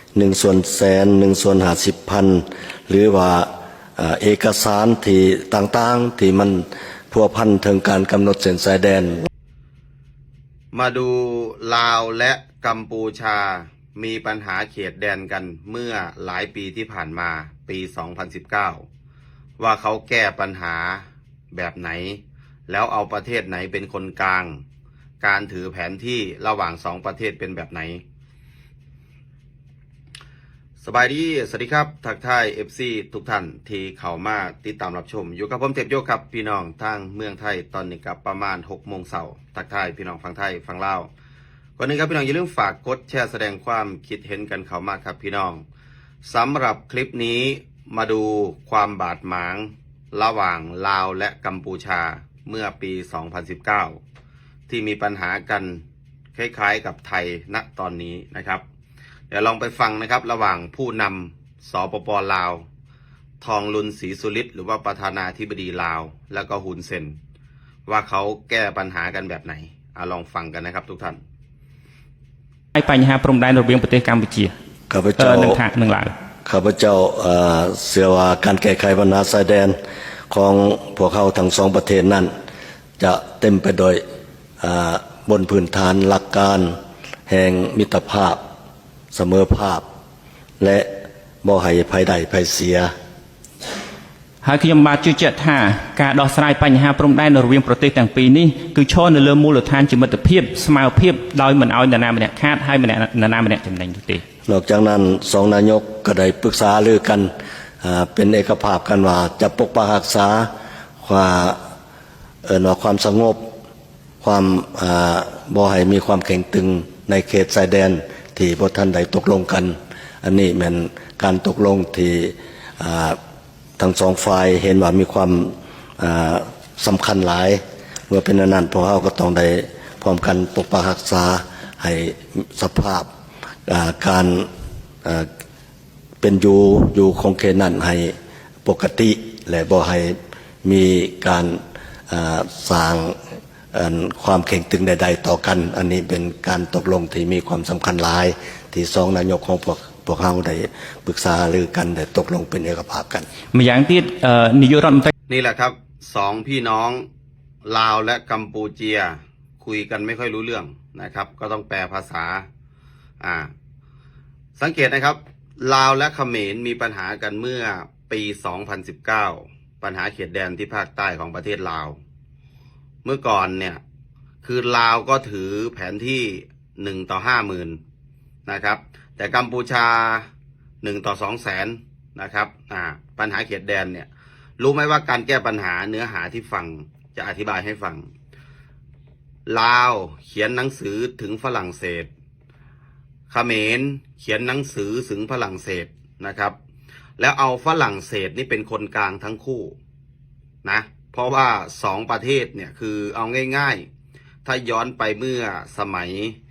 หนึ่งส่วนแสนหนึ่งส่วนห้าสิบพันหรือว่าอ่าเอกสารที่ต่างๆที่มันพัวพันถึงการกำหนดเส้นสายแดน มาดูลาวและกัมพูชา มีปัญหาเขตแดนกันเมื่อหลายปีที่ผ่านมาปี 2019 ว่าเขาแก้ปัญหาแบบไหน แล้วเอาประเทศไหนเป็นคนกลาง การถือแผนที่ระหว่างสองประเทศเป็นแบบไหน สบายดี สวัสดีครับ ทักทาย FC ทุกท่านที่เข้ามาติดตามรับชม อยู่กับผมเจ็บโยกครับพี่น้องทางเมืองไทยตอนนี้กับประมาณ6โมงเช้าทักทายพี่น้องฟังไทยฟังลาว ก่อนนึงครับพี่น้องอย่าลืมฝากกดแชร์แสดงความคิดเห็นกันเขามากครับพี่น้องสำหรับคลิปนี้มาดูความบาดหมาง ระหว่างลาวและกัมพูชาเมื่อปี 2019 ที่มีปัญหากันคล้ายๆกับไทยณตอนนี้นะครับ เดี๋ยวลองไปฟังนะครับระหว่างผู้นำสปปลาว ทองลุนศรีสุริตหรือว่าประธานาธิบดีลาว แล้วก็ฮุนเซนว่าเขาแก้ปัญหากันแบบไหนอลองฟังกันนะครับทุกท่าน ไห้ปัญหาพรุงได้ระเบียงประเทศกัมพูชีข้าพเจ้าหนึ่งทางหนึ่งหลังข้าพเจ้าเสียว่าการแก้ไขปัญหาชายแดนของพวกเขาทั้งสองประเทศนั้น จะเต็มไปโดยบนพื้นฐานหลักการแห่งมิตรภาพเสมอภาพ และบ่ให้ภัยใดภัยเสีย หากยมบาาจุเจตหาการดอสายปัญหาปรุงได้ในระเบียงประเทต่งปีนี้คือชนในเรื่องมูลฐานจิมตเพียบสมาเพียบลอยมันเอาในนามเนี่ยคาดให้มันนานามเนี่ยจำแนงทุกทีนอกจากนั้นสองนายกก็ได้ปรึกษาเรือกันเป็นเอกภาพกันว่าจะปกปักรักษาความเออความสงบความบ่ให้มีความแข็งตึงในเขตชายแดนที่พวกท่านได้ตกลงกัน อันนี้เป็นการตกลงที่ ทั้งสองฝ่ายเห็นว่ามีความอ่าสำคัญหลาย เมื่อเป็นอันนั้นพวกเราก็ต้องได้พร้อมกันปกปักรักษาให้สภาพาการาเป็นอยู่อยู่ของเขตนั้นให้ปกติ และบ่ให้มีการาสร้างความแข็งตึงใด ๆ ต่อกัน อันนี้เป็นการตกลงที่มีความสำคัญหลาย ที่สองนายกของพวก พวกเขาได้ปรึกษาหรือกันได้ตกลงเป็นเอกภาพกันมาอย่างที่นิยรัมนี่แหละครับสองพี่น้องลาวและกัมพูเจียคุยกันไม่ค่อยรู้เรื่องนะครับ ก็ต้องแปลภาษาอ่าสังเกตนะครับ ลาวและเขมรมีปัญหากันเมื่อปี 2019 ปัญหาเขตแดนที่ภาคใต้ของประเทศลาว เมื่อก่อนเนี่ย คือลาวก็ถือแผนที่ 1 ต่อ 50,000 นะครับ แต่กัมพูชาหนึ่งต่อสองแสนนะครับอ่าปัญหาเขตแดนเนี่ย รู้ไหมว่าการแก้ปัญหาเนื้อหาที่ฟังจะอธิบายให้ฟัง ลาวเขียนหนังสือถึงฝรั่งเศสเขมรเขียนหนังสือถึงฝรั่งเศสนะครับ แล้วเอาฝรั่งเศสนี่เป็นคนกลางทั้งคู่นะเพราะว่าสองประเทศเนี่ยคือเอาง่าย ๆ ถ้าย้อนไปเมื่อสมัย